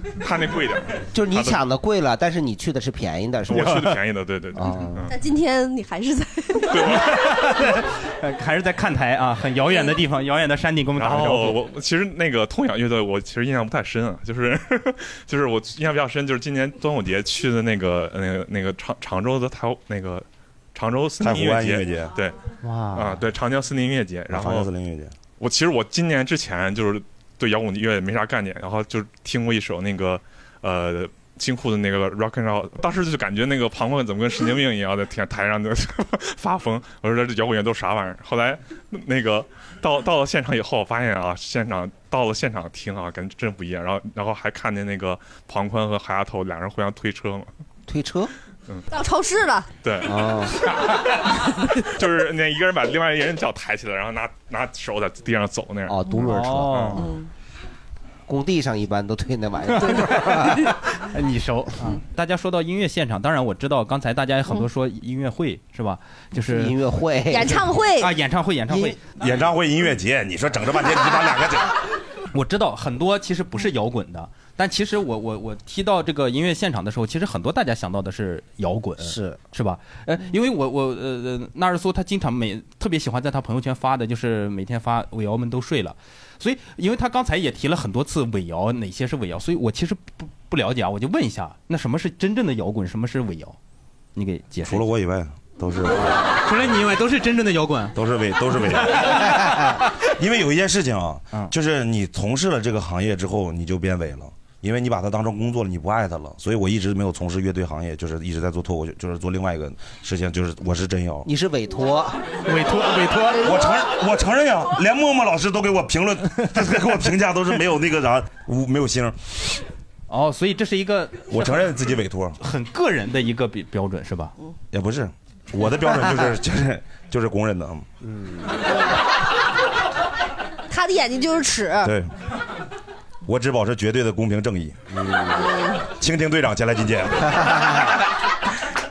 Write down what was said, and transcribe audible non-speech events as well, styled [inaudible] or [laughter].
她那贵点儿，就是你她的抢的贵了，但是你去的是便宜的，是吧？我去的便宜的，对对对。哦那今天你还是在呃还是在看台啊，很遥远的地嗯方，遥远的山顶给我们然打个招呼。后我我其实那个痛痒乐队，我其实印象不太深啊，就是 [laughs] 就是我印象比较深，就是今年端午节去的那个那个那个常常州的台那个常州森林音乐太湖湾节，音乐节对，哇啊对长江森林音乐节，然后长江森林音乐节，我其实我今年之前就是对摇滚乐也没啥概念，然后就听过一首那个呃。金库的那个 rock and roll，当时就感觉那个庞庞怎么跟神经病一样在天台上就 [laughs] 发疯。我说这摇滚乐都啥玩意儿？后来那个到到了现场以后，我发现啊，现场到了现场听啊，感觉真不一样。然后然后还看见那个庞宽和海丫头两人互相推车嘛，推车，嗯， [laughs] 到超市了，对， [laughs] 就是那一个人把另外一个人脚抬起来，然后拿拿手在地上走那样。哦，独轮车，哦嗯，工地上一般都推那 [laughs] 玩意儿。哎你熟嗯啊？大家说到音乐现场，当然我知道，刚才大家有很多说音乐会是吧？就是音乐会演唱会啊，演唱会，演唱会，演唱会音乐节，你说整这半天，你把两个整。我知道很多其实不是摇滚的，但其实我我我提到这个音乐现场的时候，其实很多大家想到的是摇滚，是是吧？呃，因为我我呃呃，纳日苏他经常每特别喜欢在他朋友圈发的，就是每天发尾摇们都睡了，所以因为他刚才也提了很多次尾摇哪些是尾摇，所以我其实不不了解啊，我就问一下，那什么是真正的摇滚，什么是尾摇？你给解释。除了我以外，都是 [laughs] 除了你以外都是真正的摇滚，都是伪都是伪装。 [laughs] 因为有一件事情嗯啊，就是你从事了这个行业之后，你就变伪了。因为你把它当成工作了，你不爱它了，所以我一直没有从事乐队行业，就是一直在做脱口秀，就是做另外一个事情，就是我是真 [laughs] 摇。你是委托，委托，委托，我承认，我承认呀，连默默老师都给我 [laughs] 评论，给我评价都是没有那个啥，无没有星。哦，所以这是一个我承认自己委托，很个人的一个标标准是吧？也不是，我的标准就是 [laughs] 就是就是公认的，他的眼睛就是尺。啊对，我只保持绝对的公平正义。嗯 [laughs] 蜻蜓队长前来觐见。